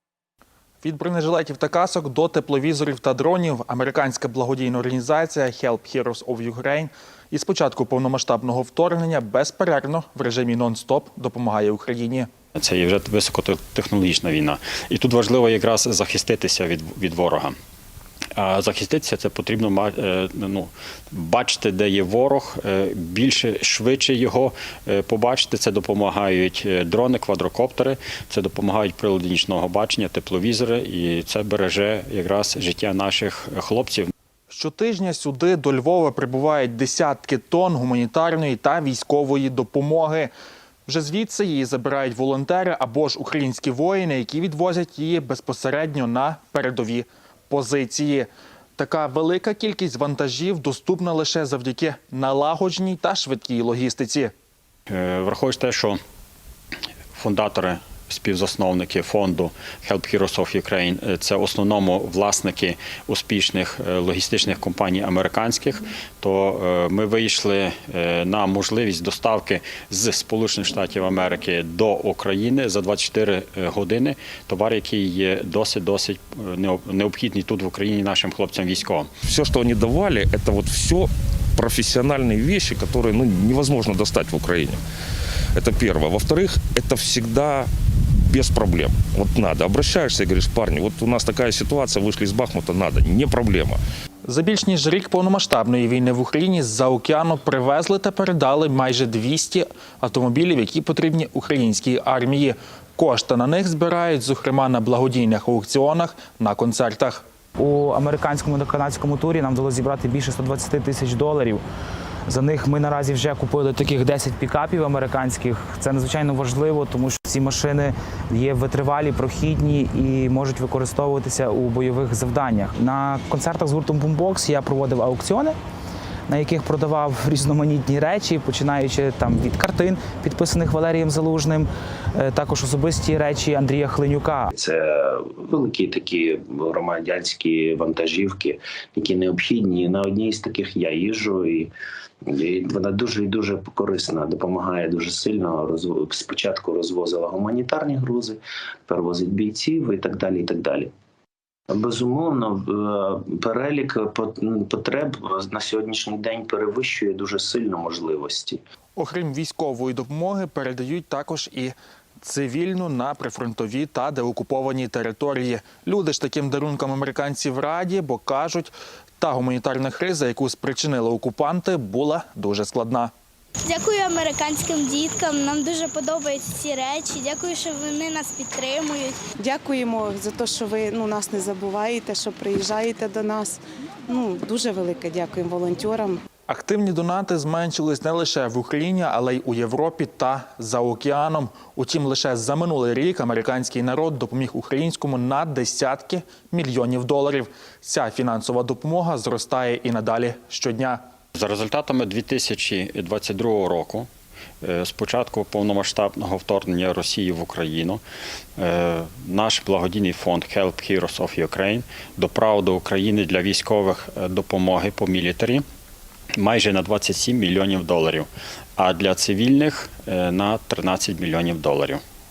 Від бронежилетів та касок до тепловізорів та дронів американська благодійна організація Help Heroes of Ukraine із початку повномасштабного вторгнення безперервно в режимі нон-стоп допомагає Україні. Це є вже високотехнологічна війна. І тут важливо якраз захиститися від, від ворога. А захиститися це потрібно е, ну, бачити, де є ворог, е, більше швидше його е, побачити. Це допомагають дрони, квадрокоптери, це допомагають прилади нічного бачення, тепловізори, і це береже якраз життя наших хлопців. Щотижня сюди до Львова прибувають десятки тонн гуманітарної та військової допомоги. Вже звідси її забирають волонтери або ж українські воїни, які відвозять її безпосередньо на передові позиції. Така велика кількість вантажів доступна лише завдяки налагодженій та швидкій логістиці. Е, Враховуючи те, що фундатори, співзасновники фонду Help Heroes of Ukraine е, – це в основному власники успішних е, логістичних компаній американських. То е, ми вийшли на можливість доставки з Сполучених Штатів Америки до України за 24 години. Товар, який є досить досить необхідний тут в Україні нашим хлопцям військовим. Все, що вони давали, це от все профессиональные вещи, которые ну, невозможно достать в Украине. Это первое. Во-вторых, это всегда без проблем. Вот надо. Обращаешься и говоришь, парни, вот у нас такая ситуация, вышли из Бахмута, надо. Не проблема. За більш ніж рік повномасштабної війни в Україні з-за океану привезли та передали майже 200 автомобілів, які потрібні українській армії. Кошти на них збирають, зокрема на благодійних аукціонах на концертах. У американському та канадському турі нам вдалося зібрати більше 120 тисяч доларів. За них ми наразі вже купили таких 10 пікапів американських. Це надзвичайно важливо, тому що ці машини є витривалі, прохідні і можуть використовуватися у бойових завданнях. На концертах з гуртом Boombox я проводив аукціони. На яких продавав різноманітні речі, починаючи там від картин, підписаних Валерієм Залужним, е, також особисті речі Андрія Хленюка. Це великі такі громадянські вантажівки, які необхідні. На одній з таких я їжджу, і, і вона дуже і дуже корисна, допомагає дуже сильно. Спочатку розвозила гуманітарні грузи, тепер возить бійців і так далі. І так далі. Безумовно, е, перелік пот- потреб на сьогоднішній день перевищує дуже сильно можливості. Окрім військової допомоги, передають також і цивільну на прифронтові та деокуповані території. Люди ж таким дарункам американців раді, бо кажуть, та гуманітарна криза, яку спричинили окупанти, була дуже складна. Дякую американським діткам. Нам дуже подобаються ці речі. Дякую, що вони нас підтримують. Дякуємо за те, що ви ну, нас не забуваєте, що приїжджаєте до нас. Ну, дуже велике дякуємо волонтерам. Активні донати зменшились не лише в Україні, але й у Європі та за океаном. Утім, лише за минулий рік американський народ допоміг українському на десятки мільйонів доларів. Ця фінансова допомога зростає і надалі щодня. За результатами 2022 року, е, з початку повномасштабного вторгнення Росії в Україну, е, наш благодійний фонд Help Heroes of Ukraine доправив до України для військових е, допомоги по мілітарі майже на 27 мільйонів доларів, а для цивільних е, на 13 мільйонів доларів.